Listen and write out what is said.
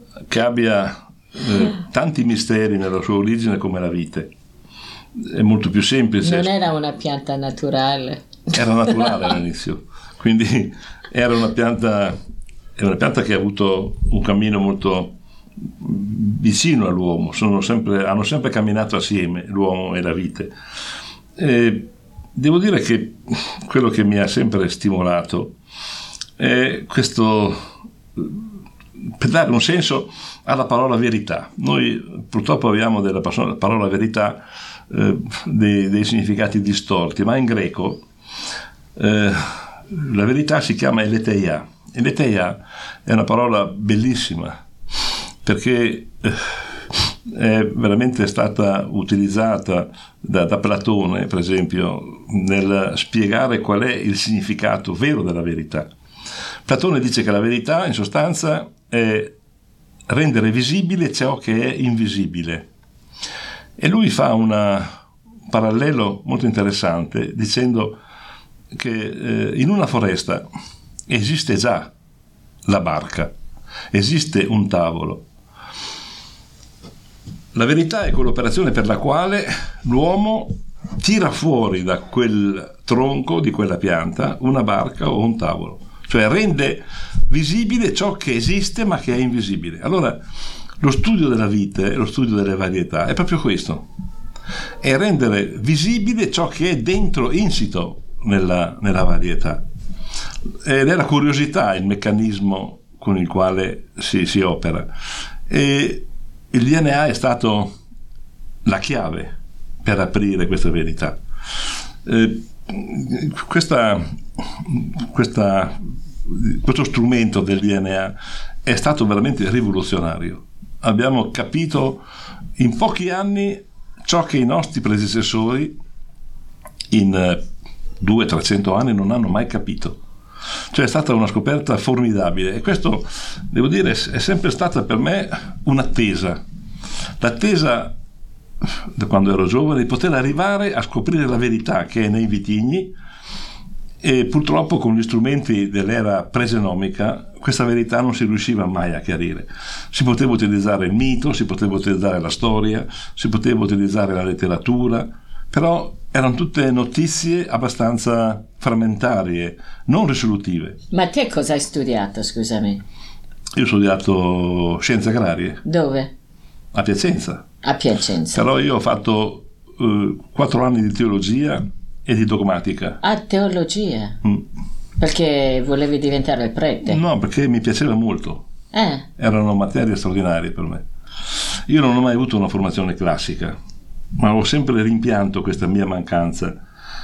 che abbia eh, tanti misteri nella sua origine come la vite. È molto più semplice. Non era una pianta naturale. era naturale all'inizio, quindi era una pianta, è una pianta che ha avuto un cammino molto vicino all'uomo, Sono sempre- hanno sempre camminato assieme l'uomo e la vite. E devo dire che quello che mi ha sempre stimolato è questo per dare un senso alla parola verità. Noi purtroppo abbiamo della parola verità eh, dei, dei significati distorti, ma in greco eh, la verità si chiama eleteia. Eleteia è una parola bellissima perché eh, è veramente stata utilizzata da, da Platone, per esempio, nel spiegare qual è il significato vero della verità. Platone dice che la verità, in sostanza, è rendere visibile ciò che è invisibile. E lui fa una- un parallelo molto interessante dicendo che eh, in una foresta esiste già la barca, esiste un tavolo. La verità è quell'operazione per la quale l'uomo tira fuori da quel tronco di quella pianta una barca o un tavolo, cioè rende visibile ciò che esiste ma che è invisibile. Allora, lo studio della vite, lo studio delle varietà è proprio questo, è rendere visibile ciò che è dentro, insito nella, nella varietà. Ed è la curiosità il meccanismo con il quale si, si opera. E il DNA è stato la chiave per aprire questa verità. Eh, questa, questa- questo strumento del DNA è stato veramente rivoluzionario. Abbiamo capito in pochi anni ciò che i nostri predecessori in eh, 200-300 anni non hanno mai capito. Cioè è stata una scoperta formidabile e questo, devo dire, è sempre stata per me un'attesa. L'attesa, da quando ero giovane, di poter arrivare a scoprire la verità che è nei vitigni E purtroppo con gli strumenti dell'era presenomica questa verità non si riusciva mai a chiarire. Si poteva utilizzare il mito, si poteva utilizzare la storia, si poteva utilizzare la letteratura, però erano tutte notizie abbastanza frammentarie, non risolutive. Ma te cosa hai studiato, scusami? Io ho studiato scienze agrarie Dove? a Piacenza, A Piacenza. però io ho fatto eh, quattro anni di teologia e di dogmatica. A teologia. Mm. Perché volevi diventare il prete? No, perché mi piaceva molto, Eh, erano materie straordinarie per me. Io non ho mai avuto una formazione classica, ma ho sempre rimpianto questa mia mancanza.